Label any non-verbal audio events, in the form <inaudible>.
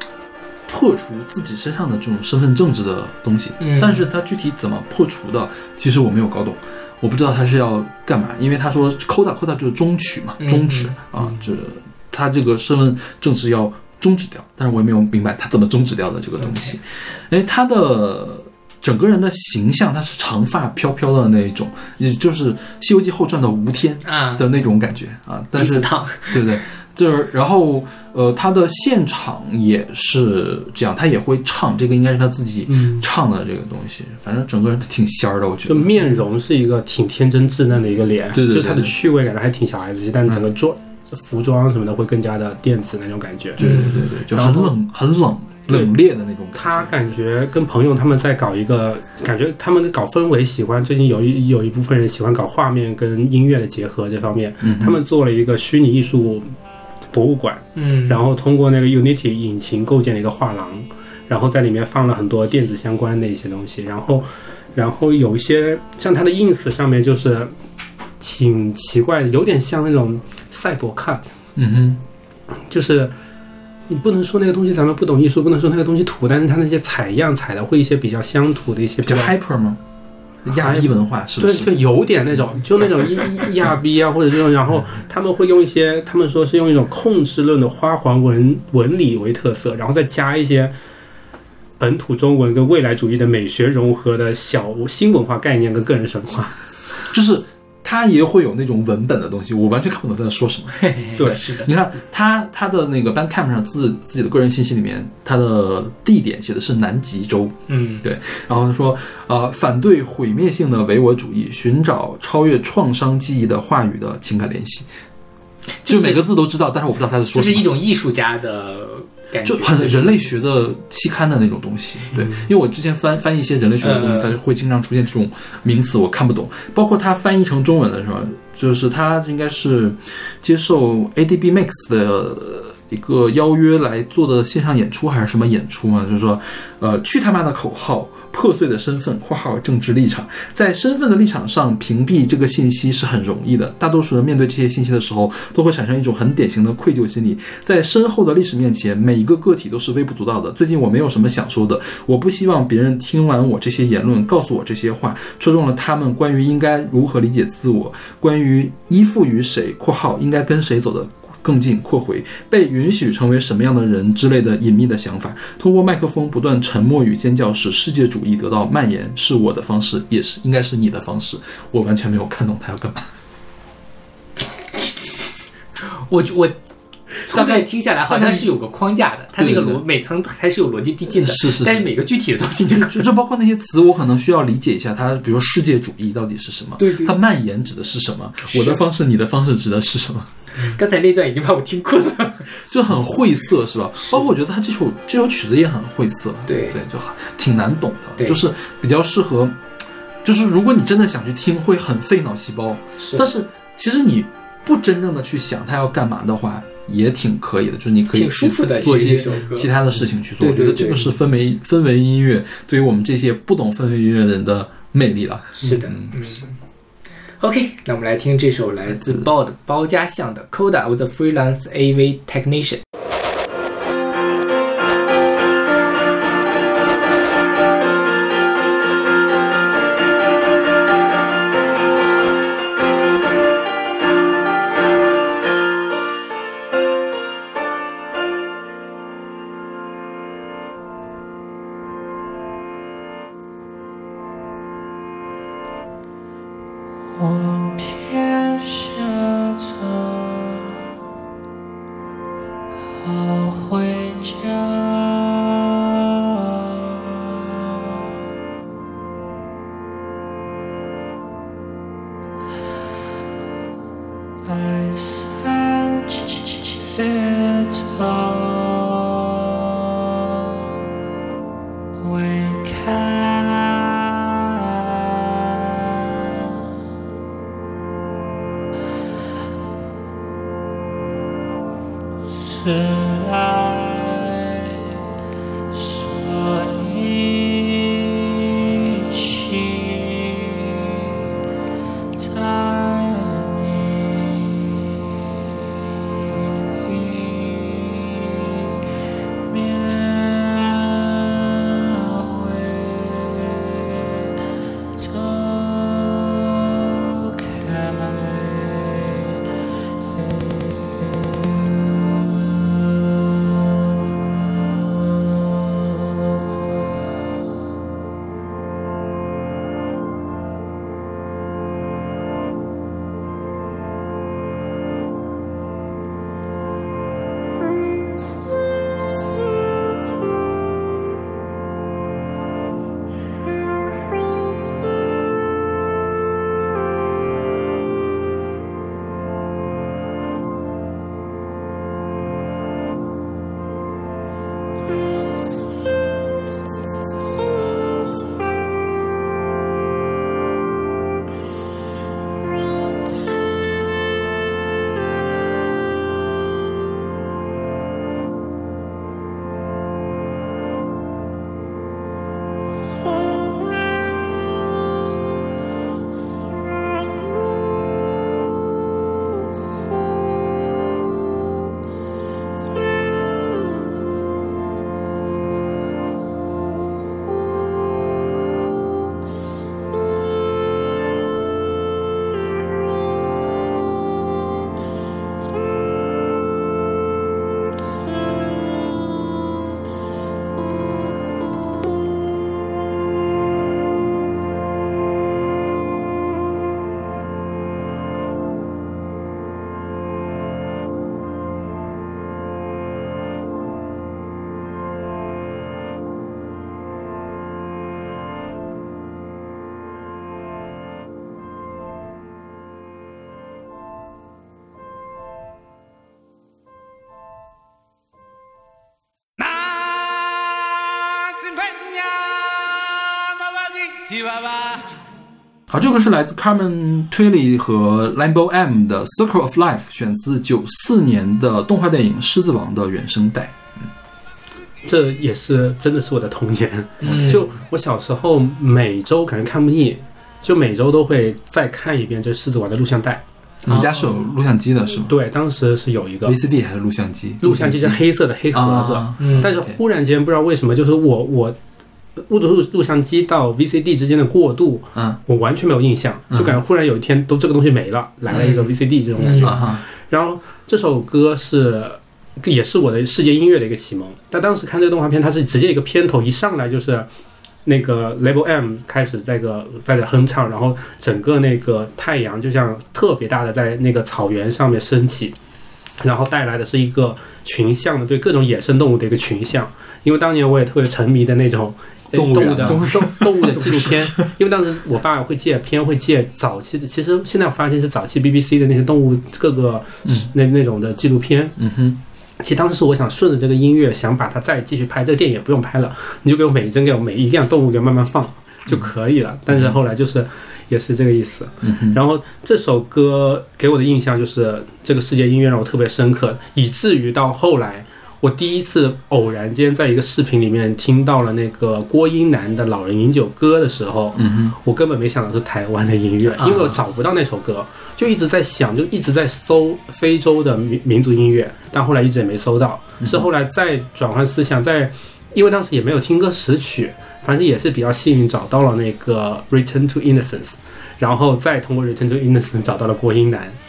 破除自己身上的这种身份政治的东西，嗯。但是他具体怎么破除的，其实我没有搞懂，我不知道他是要干嘛，因为他说 coda coda 就是终曲嘛，嗯终止啊，这他这个身份正式要终止掉，但是我也没有明白他怎么终止掉的这个东西，因为他的。整个人的形象，他是长发飘飘的那一种，也就是《西游记后传》的吴天啊，的那种感觉啊。但是对不对？就是然后呃，他的现场也是这样，他也会唱，这个应该是他自己嗯，唱的这个东西。反正整个人挺仙儿的，我觉得就。面容是一个挺天真稚嫩的一个脸，对对对就他的趣味感觉还挺小孩子气，但整个装、服装什么的会更加的电子那种感觉。对对对对，就很冷、很冷、冷冽的那种他感觉。感觉跟朋友他们在搞一个，感觉他们搞氛围，喜欢最近有一有一部分人喜欢搞画面跟音乐的结合这方面，嗯他们做了一个虚拟艺术博物馆，嗯，然后通过那个 Unity 引擎构建了一个画廊，然后在里面放了很多电子相关的一些东西，然后然后有一些像它的 ins 上面就是挺奇怪的，有点像那种赛博 cut，嗯哼就是你不能说那个东西咱们不懂艺术，不能说那个东西土，但是它那些采样采的会一些比较乡土的一些比较 hyper 吗？亚裔文化是不对，是？就有点那种，就那种 <laughs> 亚亚裔啊，或者这种，然后他们会用一些，他们说是用一种控制论的花环纹纹理为特色，然后再加一些本土中文跟未来主义的美学融合的小新文化概念跟个人神话。<laughs> 就是他也会有那种文本的东西，我完全看不懂他在说什么。<laughs> 对是的，你看他他的那个 Bandcamp 上自自己的个人信息里面，他的地点写的是南极洲，嗯对然后他说，呃，反对毁灭性的唯我主义，寻找超越创伤记忆的话语的情感联系。就就是每个字都知道，但是我不知道他在说什么。就是一种艺术家的感觉，就很人类学的期刊的那种东西，对，因为我之前翻翻译一些人类学的东西，嗯它就会经常出现这种名词，我看不懂。包括它翻译成中文的时候，就是它应该是接受 ADB Max 的一个邀约来做的线上演出还是什么演出嘛？就是说，呃，去他妈的口号。破碎的身份（括号政治立场）在身份的立场上屏蔽这个信息是很容易的。大多数人面对这些信息的时候，都会产生一种很典型的愧疚心理。在深厚的历史面前，每一个个体都是微不足道的。最近我没有什么想说的，我不希望别人听完我这些言论，告诉我这些话，戳中了他们关于应该如何理解自我，关于依附于谁（括号应该跟谁走的）。更近（扩回）被允许成为什么样的人之类的隐秘的想法，通过麦克风不断沉默与尖叫，使世界主义得到蔓延，是我的方式，也是应该是你的方式。我完全没有看懂他要干嘛。<laughs> 我我大概听下来好像是有个框架的，它那个逻每层还是有逻辑递进的，是是是。但是每个具体的东西就就就包括那些词，我可能需要理解一下它，比如说世界主义到底是什么，对对它蔓延指的是什么，我的方式、你的方式指的是什么，<laughs> 刚才那段已经把我听困了。<laughs> 就很晦涩，是吧？包括我觉得他这首这首曲子也很晦涩，对。对，就很挺难懂的，就是比较适合，就是如果你真的想去听，会很费脑细胞，是。但是其实你不真正的去想它要干嘛的话，也挺可以的，就是你可以舒服的做一些其他的事情去做。我觉得这个是氛围氛围音乐对于我们这些不懂氛围音乐的人的魅力了。是的，嗯。OK，那我们来听这首来自 Bod 包家巷的《Coda with a Freelance AV Technician》。《是爱，好，这个是来自 Carmen Twilly 和 Lambo M 的《Circle of Life》，选自九四年的动画电影《狮子王》的原声带。这也是真的是我的童年。嗯 <laughs> 就我小时候每周可能看不腻，就每周都会再看一遍这《狮子王》的录像带。你家是有录像机的是吗对，当时是有一个？VCD 还是录像机？录像机是黑色的黑盒子，但是忽然间不知道为什么，就是我我录录录像机到 VCD 之间的过渡，嗯。我完全没有印象，嗯。就感觉忽然有一天都这个东西没了，来了一个嗯。VCD 这种感觉。然后这首歌是也是我的世界音乐的一个启蒙。但当时看这个动画片，它是直接一个片头一上来就是那个 Label M 开始在个在这哼唱，然后整个那个太阳就像特别大的在那个草原上面升起，然后带来的是一个群像的对各种野生动物的一个群像。因为当年我也特别沉迷的那种呃动物的动物的纪录片，<laughs> 因为当时我爸会借片，会借早期的，其实现在我发现是早期 BBC 的那些动物各个、那那种的纪录片。嗯哼，其实当时我想顺着这个音乐，想把它再继续拍，这个电影也不用拍了，你就给我每一帧给我每一样动物给我慢慢放就可以了。但是后来就是也是这个意思。嗯，然后这首歌给我的印象就是这个世界音乐让我特别深刻，以至于到后来，我第一次偶然间在一个视频里面听到了那个郭英男的《老人饮酒歌》的时候，嗯，我根本没想到是台湾的音乐，啊因为我找不到那首歌，就一直在想，就一直在搜非洲的民民族音乐，但后来一直也没搜到，是后来再转换思想，在因为当时也没有听歌识曲，反正也是比较幸运找到了那个《Return to Innocence》，然后再通过《Return to Innocence》找到了郭英男，